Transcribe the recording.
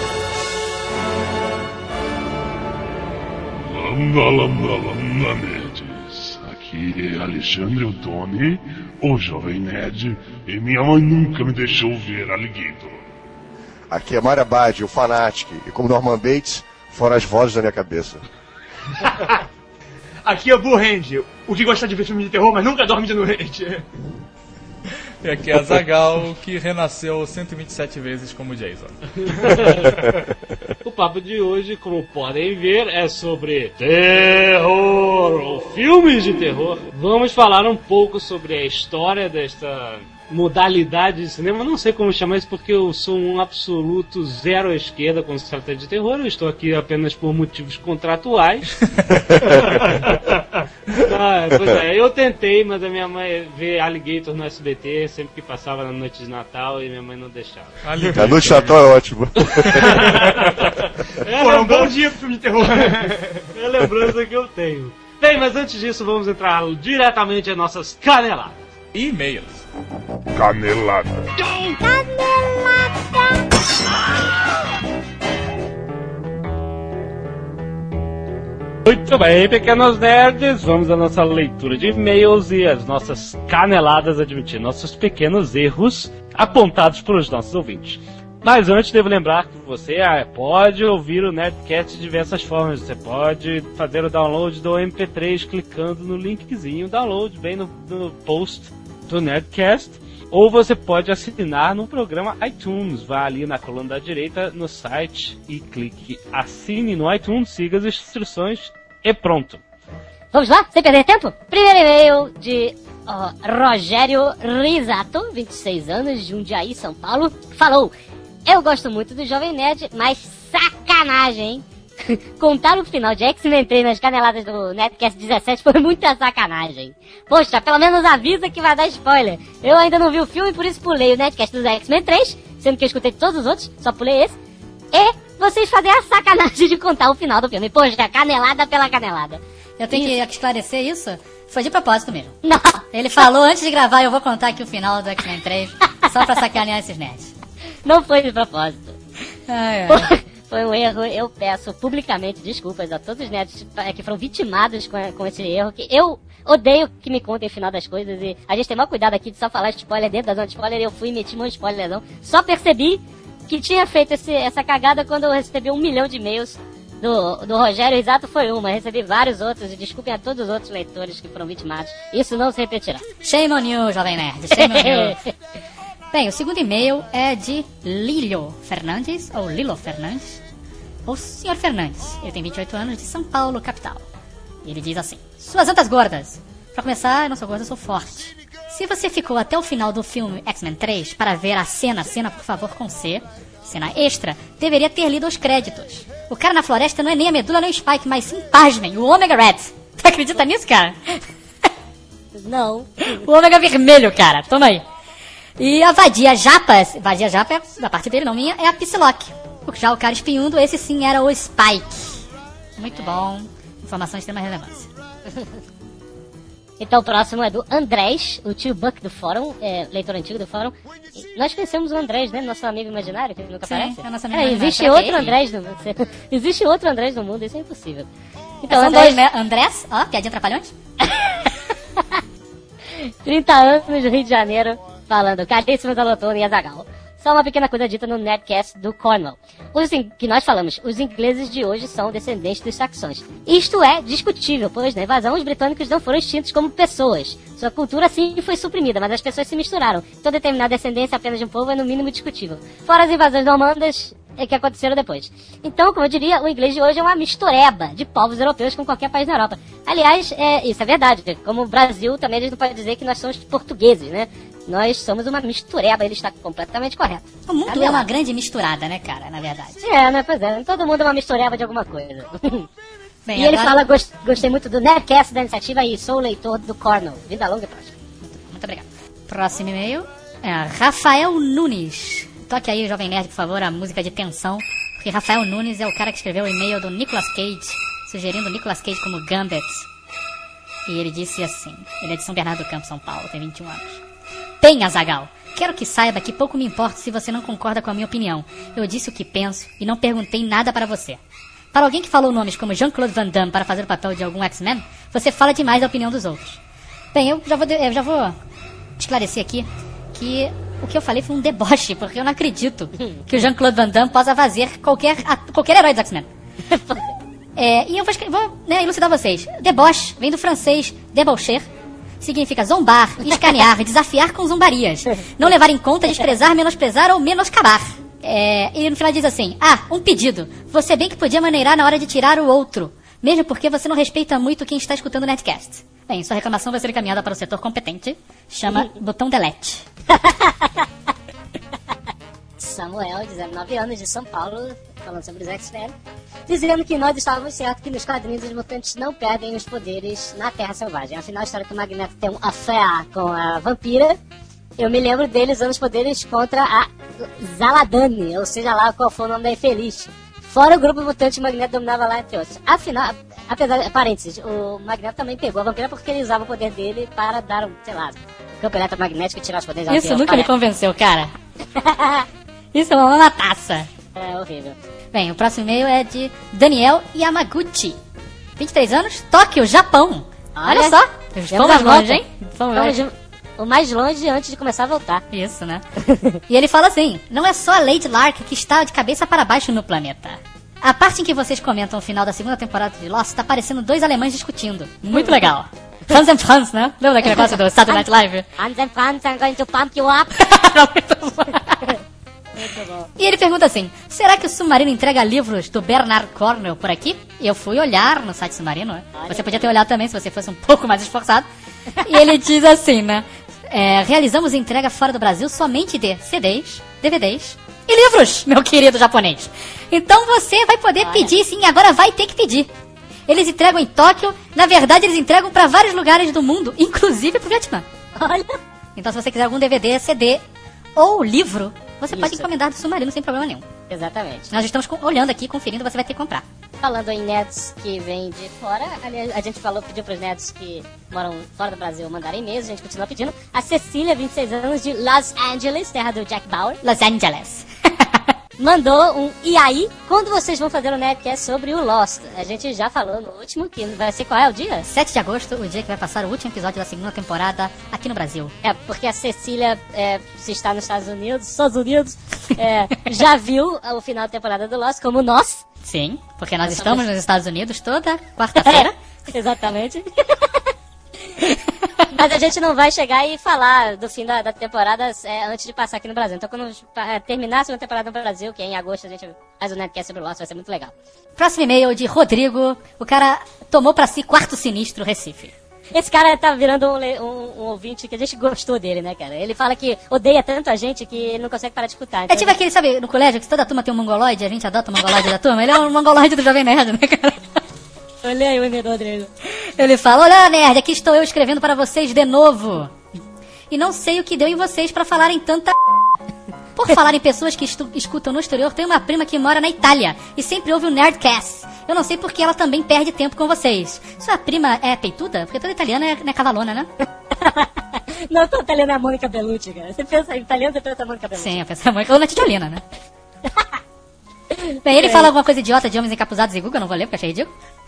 Lambda, lambda, lambda, nerds. Aqui é Alexandre Ottoni, o Jovem Nerd, e minha mãe nunca me deixou ver Alligator. Aqui é Mário Abad, o Fanatic, e como Norman Bates, foram as vozes da minha cabeça. Aqui é o Blue Hand, o que gosta de ver filme de terror, mas nunca dorme de noite. E aqui é a Zagal, que renasceu 127 vezes como Jason. O papo de hoje, como podem ver, é sobre terror ou filmes de terror. Vamos falar um pouco sobre a história desta modalidade de cinema. Não sei como chamar isso porque eu sou um absoluto zero à esquerda quando se trata de terror. Eu estou aqui apenas por motivos contratuais. ah, pois é, eu tentei, mas a minha mãe vê Alligator no SBT sempre que passava na noite de Natal e minha mãe não deixava. A noite de Natal é ótima. Pô, é um bom dia pro filme de terror. É a lembrança que eu tenho. Bem, mas antes disso, vamos entrar diretamente em nossas caneladas. E e-mails. Canelada. Muito bem, pequenos nerds, vamos à nossa leitura de e-mails e as nossas caneladas, admitir nossos pequenos erros apontados pelos nossos ouvintes. Mas antes, devo lembrar que você ah, pode ouvir o Nerdcast de diversas formas. Você pode fazer o download do MP3 clicando no linkzinho download bem no, no post do Nerdcast. Ou você pode assinar no programa iTunes. Vá ali na coluna da direita no site e clique assine no iTunes, siga as instruções e pronto. Vamos lá, sem perder tempo? Primeiro e-mail de Rogério Risato, 26 anos, de Jundiaí, São Paulo. Falou: Eu gosto muito do Jovem Nerd, mas sacanagem, hein? Contar o final de X-Men 3 nas caneladas do Netcast 17 foi muita sacanagem. Poxa, pelo menos avisa que vai dar spoiler. Eu ainda não vi o filme, por isso pulei o Netcast dos X-Men 3, sendo que eu escutei todos os outros, só pulei esse. E vocês fazem a sacanagem de contar o final do filme. Poxa, canelada pela canelada. Eu tenho que esclarecer isso. Foi de propósito mesmo. Não, Ele falou antes de gravar, eu vou contar aqui o final do X-Men 3, só pra sacanear esses nerds. não foi de propósito. Ai, ai. Foi um erro, eu peço publicamente desculpas a todos os nerds eh, que foram vitimados com, com esse erro, que eu odeio que me contem o final das coisas e a gente tem maior cuidado aqui de só falar spoiler dentro da zona de spoiler eu fui e meti um spoilerzão. Só percebi que tinha feito esse- essa cagada quando eu recebi um milhão de e-mails do, do Rogério, exato foi uma, recebi vários outros e desculpem a todos os outros leitores que foram vitimados. Isso não se repetirá. Shame on you, jovem nerd. Shame on you. Bem, o segundo e-mail é de Lilo Fernandes, ou Lilo Fernandes, ou Sr. Fernandes. Ele tem 28 anos, de São Paulo, capital. Ele diz assim: Suas antas gordas. Pra começar, eu não sou gorda, eu sou forte. Se você ficou até o final do filme X-Men 3 para ver a cena, cena por favor com C, cena extra, deveria ter lido os créditos. O cara na floresta não é nem a medula nem o Spike, mas sim, pasmem, o Omega Red. Tu acredita nisso, cara? Não. O ômega vermelho, cara. Toma aí. E a vadia japa, vadia japa é da parte dele, não minha, é a Psylocke. Já o cara espinhundo, esse sim era o Spike. Muito bom. Informação de extrema relevância. Então o próximo é do Andrés, o tio Buck do fórum, é, leitor antigo do fórum. E nós conhecemos o Andrés, né? Nosso amigo imaginário, que nunca Sim, aparece. é o nosso amigo É, imaginário. existe é outro ele? Andrés no mundo. existe outro Andrés no mundo, isso é impossível. Então, São Andrés, dois, né? Andrés, ó, piadinha trapalhões. 30 anos no Rio de Janeiro, falando caríssimo da Lotona e Azagal. Só uma pequena coisa dita no Nerdcast do Cornwall. Os que nós falamos, os ingleses de hoje são descendentes dos saxões. Isto é discutível, pois na invasão os britânicos não foram extintos como pessoas. Sua cultura sim foi suprimida, mas as pessoas se misturaram. Então determinar a descendência apenas de um povo é no mínimo discutível. Fora as invasões normandas, é que aconteceram depois. Então, como eu diria, o inglês de hoje é uma mistureba de povos europeus com qualquer país na Europa. Aliás, é, isso é verdade. Como o Brasil, também a gente não pode dizer que nós somos portugueses, né? Nós somos uma mistureba, ele está completamente correto. O mundo é uma grande misturada, né, cara, na verdade. É, né? Pois é, todo mundo é uma mistureba de alguma coisa. Bem, e ele agora- fala, "Gos- gostei muito do Nerdcast da iniciativa e sou leitor do Cornell. Vida longa e próxima. Muito obrigado. Próximo e-mail é Rafael Nunes. Toque aí, Jovem Nerd, por favor, a música de tensão. Porque Rafael Nunes é o cara que escreveu o e-mail do Nicolas Cage, sugerindo Nicolas Cage como Gambit. E ele disse assim: ele é de São Bernardo do Campo, São Paulo, tem 21 anos. Bem, Azagal, quero que saiba que pouco me importa se você não concorda com a minha opinião. Eu disse o que penso e não perguntei nada para você. Para alguém que falou nomes como Jean-Claude Van Damme para fazer o papel de algum X-Men, você fala demais da opinião dos outros. Bem, eu já vou, eu já vou esclarecer aqui que o que eu falei foi um deboche, porque eu não acredito que o Jean-Claude Van Damme possa fazer qualquer, qualquer herói dos X-Men. É, e eu vou, vou né, elucidar vocês. Deboche vem do francês debaucher. Significa zombar, escanear, desafiar com zombarias. Não levar em conta, desprezar, menosprezar ou menoscabar. É, e no final diz assim: Ah, um pedido. Você bem que podia maneirar na hora de tirar o outro. Mesmo porque você não respeita muito quem está escutando o Netcast. Bem, sua reclamação vai ser encaminhada para o setor competente. Chama botão delete. Samuel, 19 anos, de São Paulo, falando sobre os X-Men, dizendo que nós estávamos certos que nos quadrinhos os mutantes não perdem os poderes na Terra Selvagem. Afinal, a história que o Magneto tem um affair com a vampira, eu me lembro dele usando os poderes contra a Zaladani, ou seja lá qual for o nome da infeliz. Fora o grupo mutante o Magneto dominava lá, entre outros. Afinal, apesar de, parênteses, o Magneto também pegou a vampira porque ele usava o poder dele para dar um, sei lá, campeonato magnético e tirar os poderes da Isso vampira. nunca me convenceu, cara. Isso é uma taça. É horrível. Bem, o próximo e-mail é de Daniel Yamaguchi. 23 anos, Tóquio, Japão. Olha, Olha, só. a longe, hein? Vamos longe. o mais longe antes de começar a voltar. Isso, né? e ele fala assim: não é só a Lady Lark que está de cabeça para baixo no planeta. A parte em que vocês comentam o final da segunda temporada de Lost está parecendo dois alemães discutindo. Muito legal. Hans and Franz, né? Lembra daquele negócio do Saturday Night Live? Hans and Franz are going to pump you up. E ele pergunta assim: será que o submarino entrega livros do Bernard Cornwell por aqui? Eu fui olhar no site submarino, né? Você podia ter olhado também se você fosse um pouco mais esforçado. E ele diz assim, né? é, realizamos entrega fora do Brasil somente de CDs, DVDs e livros, meu querido japonês. Então você vai poder pedir, sim, agora vai ter que pedir. Eles entregam em Tóquio, na verdade eles entregam para vários lugares do mundo, inclusive pro Vietnã. Olha. Então se você quiser algum DVD, CD ou livro, você pode Isso. encomendar do Submarino sem problema nenhum. Exatamente. Nós estamos olhando aqui, conferindo, você vai ter que comprar. Falando em netos que vêm de fora, a gente falou, pediu para os netos que moram fora do Brasil mandarem e-mails, a gente continua pedindo. A Cecília, 26 anos, de Los Angeles, terra do Jack Bauer, Los Angeles. Mandou um E aí, quando vocês vão fazer o Nerdcast sobre o Lost? A gente já falou no último, que vai ser qual é o dia? 7 de agosto, o dia que vai passar o último episódio da segunda temporada aqui no Brasil. É, porque a Cecília, é, se está nos Estados Unidos, Estados Unidos, é, já viu o final da temporada do Lost, como nós. Sim, porque nós estamos nos Estados Unidos toda quarta-feira. Exatamente. Mas a gente não vai chegar e falar do fim da, da temporada é, antes de passar aqui no Brasil. Então, quando é, terminar a segunda temporada no Brasil, que é em agosto, a gente faz o Netcast sobre o Lost, vai ser muito legal. Próximo e-mail de Rodrigo. O cara tomou pra si quarto sinistro Recife. Esse cara tá virando um, um- um ouvinte que a gente gostou dele, né, cara? Ele fala que odeia tanto a gente que ele não consegue parar de escutar. É Então, tipo aquele, sabe, no colégio, que toda turma tem um mongoloide, a gente adota o mongoloide da turma. Ele é um mongoloide do Jovem Nerd, né, cara? Olha aí o do Rodrigo. Ele fala: Olha, nerd, aqui estou eu escrevendo para vocês de novo. E não sei o que deu em vocês para falarem tanta. Por falar em pessoas que escutam no exterior, tem uma prima que mora na Itália e sempre ouve o Nerdcast. Eu não sei porque ela também perde tempo com vocês. Sua prima é peituda? Porque toda italiana é, é cavalona, né? Não, tô italiano é a Mônica Bellucci, cara. Você pensa em italiano, você pensa em Mônica Bellucci. Sim, eu penso muito. Ou na titiolina, né? Bem, ele fala alguma coisa idiota de homens encapuzados e Google, eu não vou ler porque achei ridículo.